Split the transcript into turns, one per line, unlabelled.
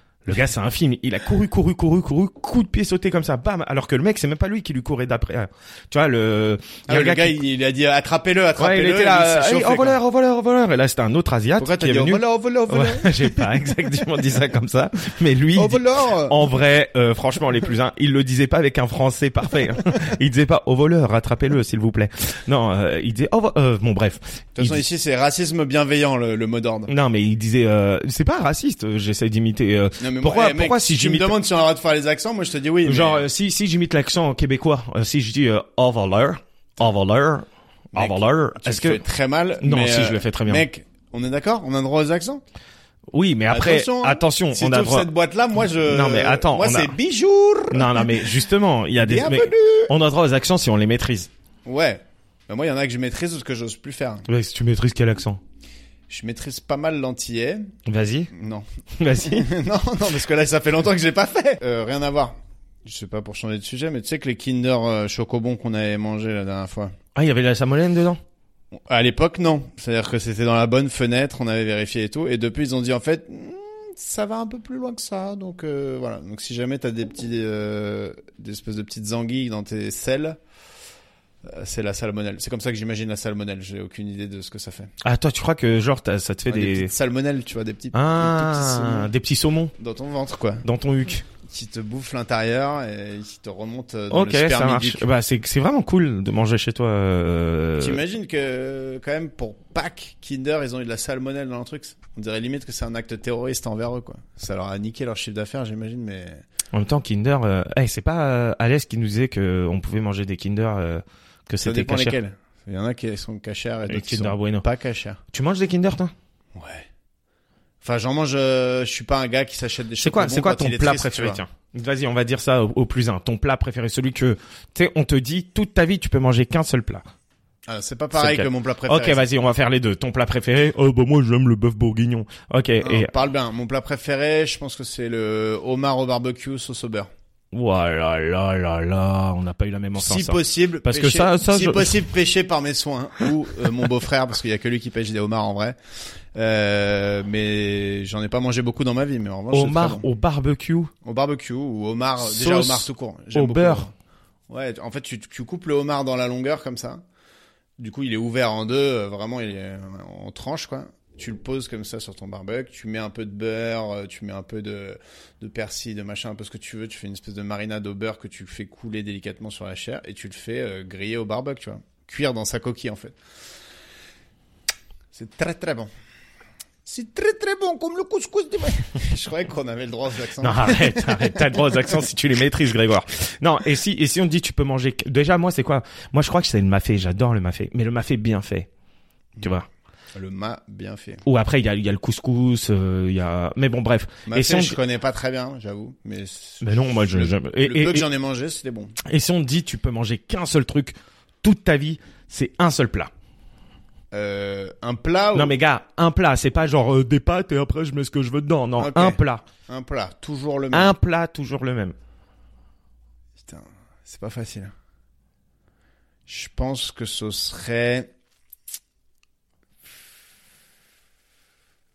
le gars c'est un film il a couru couru couru couru coup de pied sauté comme ça bam alors que le mec c'est même pas lui qui lui courait d'après hein. tu vois le il
Ah,
y a
le gars,
qui-
il, il a dit attrapez-le,
Ouais,
attrapez-le.
il était
il
là,
s'est
hey,
chauffé,
en
quoi.
voleur, en voleur, en voleur. Et là, c'était un autre Asiate
Pourquoi t'as
qui est
dit en
venu.
voleur, en voleur, en voleur,
Ouais, J'ai pas exactement dit ça comme ça, mais lui,
en
il dit-
voleur
en vrai, euh, franchement, les plus un, il le disait pas avec un français parfait. hein. Il disait pas au voleur, rattrapez-le, s'il vous plaît. Non, euh, il disait, oh, vo- euh, bon, bref.
De toute façon,
Il-
ici, c'est racisme bienveillant, le, le mot d'ordre.
Non, mais il disait, euh, c'est pas raciste. euh, J'essaie d'imiter. euh,
Non, mais moi,
pourquoi,
eh, mec,
pourquoi si
tu me
j'imite,
demandes si on a le droit de faire les accents, moi je te dis oui. mais-
genre, euh, si si j'imite l'accent québécois, euh, si je dis euh, au voleur, au voleur, au
Mec,
voleur,
tu
est-ce
le
que
fais très mal.
Non,
mais,
si,
euh,
je le fais très bien.
Mec, on est d'accord, on a droit aux accents.
oui, mais après,
Attention,
attention,
hein. si
on
tu
a
ouvres
droit.
cette boîte-là, moi je.
Non, mais attends,
Moi
on a-
c'est bijour.
Non, non, mais justement, il y a des, mais
Bienvenue.
on a droit aux accents si on les maîtrise.
Ouais. Mais moi, il y en a que je maîtrise ou que j'ose plus faire.
Ouais, si tu maîtrises quel accent
Je maîtrise pas mal l'antillais.
Vas-y,
Non.
vas-y.
non, non, parce que là, ça fait longtemps que j'ai pas fait. Euh, rien à voir. Je sais pas pour changer de sujet, mais tu sais que les Kinder euh, Chocobon qu'on avait mangé la dernière fois.
Ah, il y avait de la samolène dedans.
À l'époque, non. C'est-à-dire que c'était dans la bonne fenêtre, on avait vérifié et tout. Et depuis, ils ont dit en fait, Hmm, ça va un peu plus loin que ça. Donc euh, voilà. Donc si jamais t'as des petits, euh, des espèces de petites anguilles dans tes selles, euh, c'est la salmonelle. C'est comme ça que j'imagine la salmonelle. J'ai aucune idée de ce que ça fait.
Ah, toi, tu crois que genre t'as- ça te fait
Ouais,
des...
petites salmonelles, tu vois, des petits, des petits
ah,
saumons
des petits saumons
dans ton ventre, quoi,
dans ton huc.
qui te bouffent l'intérieur et qui te remontent euh, dans
Ok,
le
ça
sperme
marche. Bah, c'est c'est vraiment cool de manger chez toi. euh,
T'imagines que quand même pour Pâques, Kinder, ils ont eu de la salmonelle dans le truc. On dirait limite que c'est un acte terroriste envers eux, quoi. Ça leur a niqué leur chiffre d'affaires, j'imagine, mais
En même temps, Kinder. euh, eh, c'est pas euh, Alès qui nous disait que on pouvait manger des Kinder euh, que
ça
c'était
dépend
caché.
lesquels. Il y en a qui sont cachères et
Les
d'autres qui
Kinder
sont
Bueno.
pas cachères.
Tu manges des Kinder, toi
Ouais. Enfin, j'en mange. euh, je suis pas un gars qui s'achète des choses.
C'est quoi, c'est quoi ton plat préféré Tiens, vas-y, on va dire ça au, au plus un. Ton plat préféré, celui que tu sais, on te dit toute ta vie, tu peux manger qu'un seul plat.
Ah, c'est pas pareil
lequel
que mon plat préféré.
ok, vas-y, on va faire les deux. Ton plat préféré Oh bah moi, j'aime le bœuf bourguignon. Ok,
Non,
et
Hein, Parle bien. Mon plat préféré, je pense que c'est le homard au barbecue sauce au beurre.
voilà, là, là, là, on n'a pas eu la même enfance.
si
hein.
possible,
Parce que
pêché-
ça- ça,
si
je-
possible, pêché par mes soins ou euh, mon beau-frère, parce qu'il y a que lui qui pêche des homards en vrai. Euh, mais j'en ai pas mangé beaucoup dans ma vie, mais en revanche, c'est
Homard
très bon.
au barbecue.
au barbecue ou homard,
Sauce
déjà homard tout court. J'aime
au
beaucoup.
beurre.
Ouais, en fait, tu, tu coupes le homard dans la longueur comme ça. Du coup, il est ouvert en deux, euh, vraiment, il est euh, en tranche, quoi. Tu le poses comme ça sur ton barbecue, tu mets un peu de beurre, euh, tu mets un peu de, de persil, de machin, un peu ce que tu veux. Tu fais une espèce de marinade au beurre que tu fais couler délicatement sur la chair et tu le fais euh, griller au barbecue, tu vois. Cuire dans sa coquille, en fait. C'est très très bon. C'est très très bon, comme le couscous du Je croyais qu'on avait le droit aux accents.
Non, arrête, arrête. T'as le droit aux accents si tu les maîtrises, Grégoire. Non, et si, et si on te dit tu peux manger. que- Déjà, moi, c'est quoi Moi, je crois que c'est le mafé. J'adore le mafé. Mais le mafé bien fait. Tu vois
Le mât bien fait.
Ou après, il y a, il y a le couscous, euh, il y a. Mais bon, bref.
Mât
et
fait,
si on...
je connais pas très bien, j'avoue. Mais c'est-
Mais non, moi, je.
Le-
je- Et,
le
et-
peu que
et-
j'en ai mangé, c'était bon.
et si on te dit tu peux manger qu'un seul truc toute ta vie, c'est un seul plat.
Euh, un plat ou
Non, mais gars, un plat. C'est pas genre euh, des pâtes et après je mets ce que je veux dedans. Non,
Ok.
un plat.
un plat, toujours le même.
Un plat, toujours le même.
Putain, c'est pas facile. hein. Je pense que ce serait.